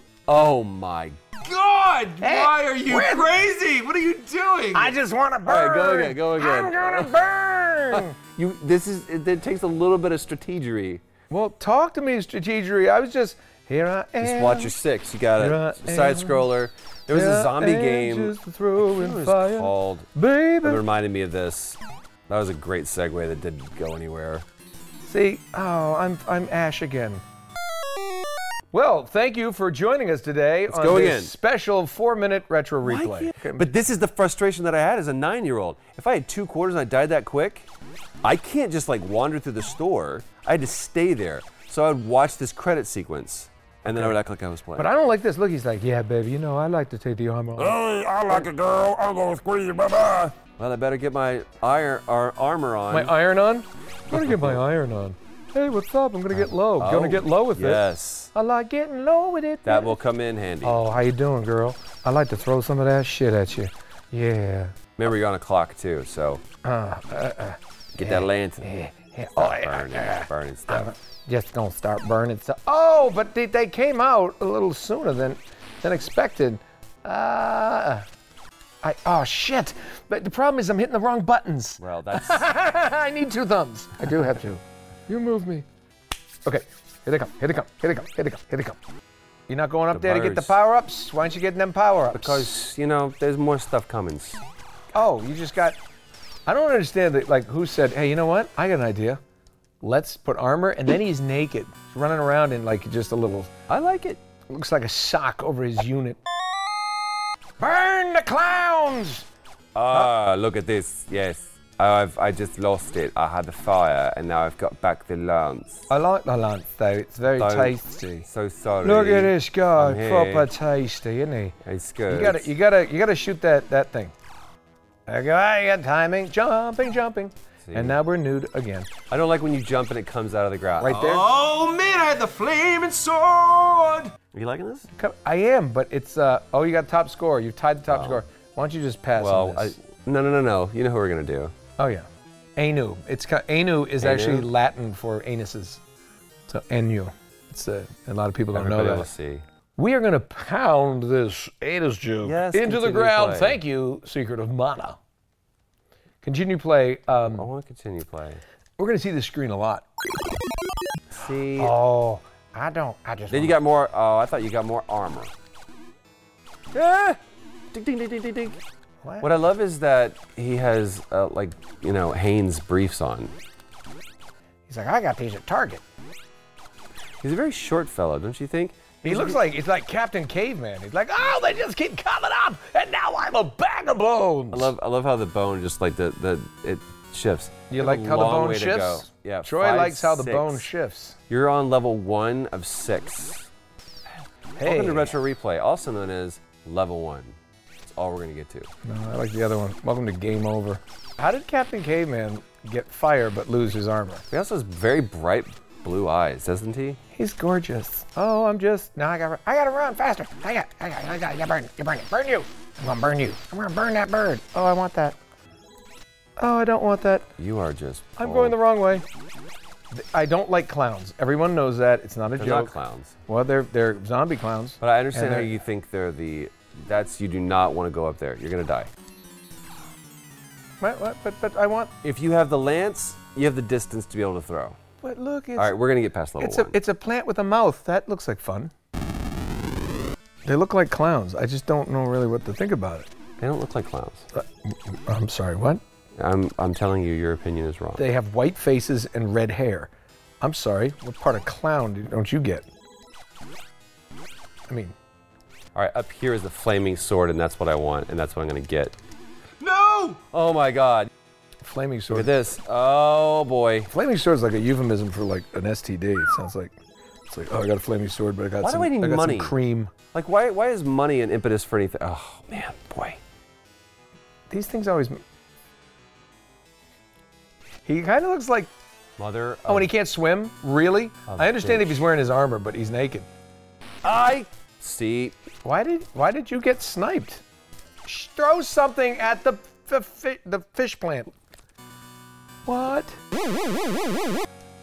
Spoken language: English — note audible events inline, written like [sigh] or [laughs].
Oh my God! Why are you crazy? What are you doing? I just want to burn. All right, go again. Go again. I'm gonna [laughs] burn. You. This is. It, it takes a little bit of strategery. well, talk to me, strategery. I was just here. I am. Just watch your six. You got Yeah, a side scroller. There was a Yeah, zombie and game. Just throw What in was fire. called? Baby. That reminded me of this. That was a great segue that didn't go anywhere. See, oh, I'm I'm Ash again. Well, thank you for joining us today on go this again. special four-minute retro Why replay. can't- But this is the frustration that I had as a nine-year-old. If I had two quarters and I died that quick, I can't just like wander through the store. I had to stay there. So I would watch this credit sequence, and then I would act like I was playing. But I don't like this. Look, he's like, yeah, baby, you know, I like to take the armor off. Hey, I like a girl. I'm gonna squeeze you, bye Well, I better get my iron or armor on. My iron on? I'm gonna get my iron on. Hey, what's up? I'm gonna get low. Oh, gonna get low with it. Yes, I like getting low with it. that will come in handy. Oh, how you doing, girl? I like to throw some of that shit at you. Yeah. Remember, you're on a clock too, so Uh, get that lantern. Yeah, Oh, yeah. burning, burning stuff. Just gonna start burning stuff. Oh, but they, they came out a little sooner than than expected. Uh, I oh shit! But the problem is I'm hitting the wrong buttons. [laughs] Well, that's [laughs] I need two thumbs. I do have two. You move me. Okay, here they come. Here they come. Here they come. Here they come. Here they come. You're not going up The there to get the birds. power ups. Why aren't you getting them power ups? because you know there's more stuff coming. oh, you just got. I don't understand that. Like, who said, "Hey, you know what? I got an idea. Let's put armor." And then he's naked, he's running around in like just a little. I like it. Looks like a sock over his unit. Burn the clowns! Ah, look at this. Yes, I've I just lost it. I had the fire, and now I've got back the lance. I like the lance though. It's very So- tasty. So sorry. Look at this guy, I'm here. proper tasty, isn't he? It's good. You gotta, you gotta, you gotta shoot that that thing. There you go. Ah, you got timing, jumping, jumping, and now we're nude again. I don't like when you jump and it comes out of the ground. Right there. Oh man, I had the flaming sword. Are you liking this? Come- I am, but it's uh. Oh, you got top score. You tied the top score. Why don't you just pass? Well, on I, this? no, no, no, no. You know who we're gonna do. oh yeah, anu. It's ki- anu is actually Latin for anuses, so anu. It's uh, a lot of people don't know Everybody that. will see. We are going to pound this Ada's juke Yes, into the continue ground. play. Thank you, Secret of Mana. Continue play. Um, I want to continue playing. We're going to see this screen a lot. See. Oh, I don't. I just. Then you got more. Oh, I thought you got more armor. Ah! Ding, ding, ding, ding, ding, ding. What? What I love is that he has, uh, like, you know, Haynes briefs on. He's like, I got these at Target. He's a very short fellow, don't you think? He looks like he's like Captain Caveman. He's like, oh, they just keep coming up, and now I'm a bag of bones. I love, I love how the bone just like the the it shifts. You Have like a how the long bone way to go. shifts? Yeah. Troy five, likes how the six. bone shifts. You're on level one of six. Hey. Welcome to Retro Replay, also known as level one. That's all we're gonna get to. No, I like the other one. Welcome to Game Over. How did Captain Caveman get fire but lose his armor? He also has very bright blue eyes, doesn't he? He's gorgeous. Oh, I'm just now. I got. I got to run faster. I got. I got. I got. Yeah, burn. You burn it. Burn you. I'm gonna burn you. I'm gonna burn that bird. Oh, I want that. Oh, I don't want that. You are just. I'm going the Oh. wrong way. Th- I don't like clowns. Everyone knows that. It's not a They're joke. not clowns. Well, they're they're zombie clowns. But I understand And how they're- you think they're the. That's you do not want to go up there. You're gonna die. What, what, but but I want. If you have the lance, you have the distance to be able to throw. But look, it's All right, we're gonna get past level it's one. a it's a plant with a mouth. That looks like fun. They look like clowns. I just don't know really what to think about it. they don't look like clowns. Uh, I'm sorry. What? I'm, I'm telling you, your opinion is wrong. They have white faces and red hair. I'm sorry. What part of clown do- don't you get? I mean, All right, up here is the flaming sword, and that's what I want, and that's what I'm gonna get. No! Oh my God! flaming Look at sword. this. Oh boy. Flaming sword's like a euphemism for like an STD. It sounds like it's like oh, I got a flaming sword, but I got Why do some I need got some money? cream. Like, why, why is money an impetus for anything? Oh man, boy. These things always. m- He kind of looks like Mother. oh, of- and he can't swim. Really? Oh, I understand Um, bitch. if he's wearing his armor, but he's naked. I see. Why did Why did you get sniped? Sh- throw something at the f- fi- the fish plant. What? I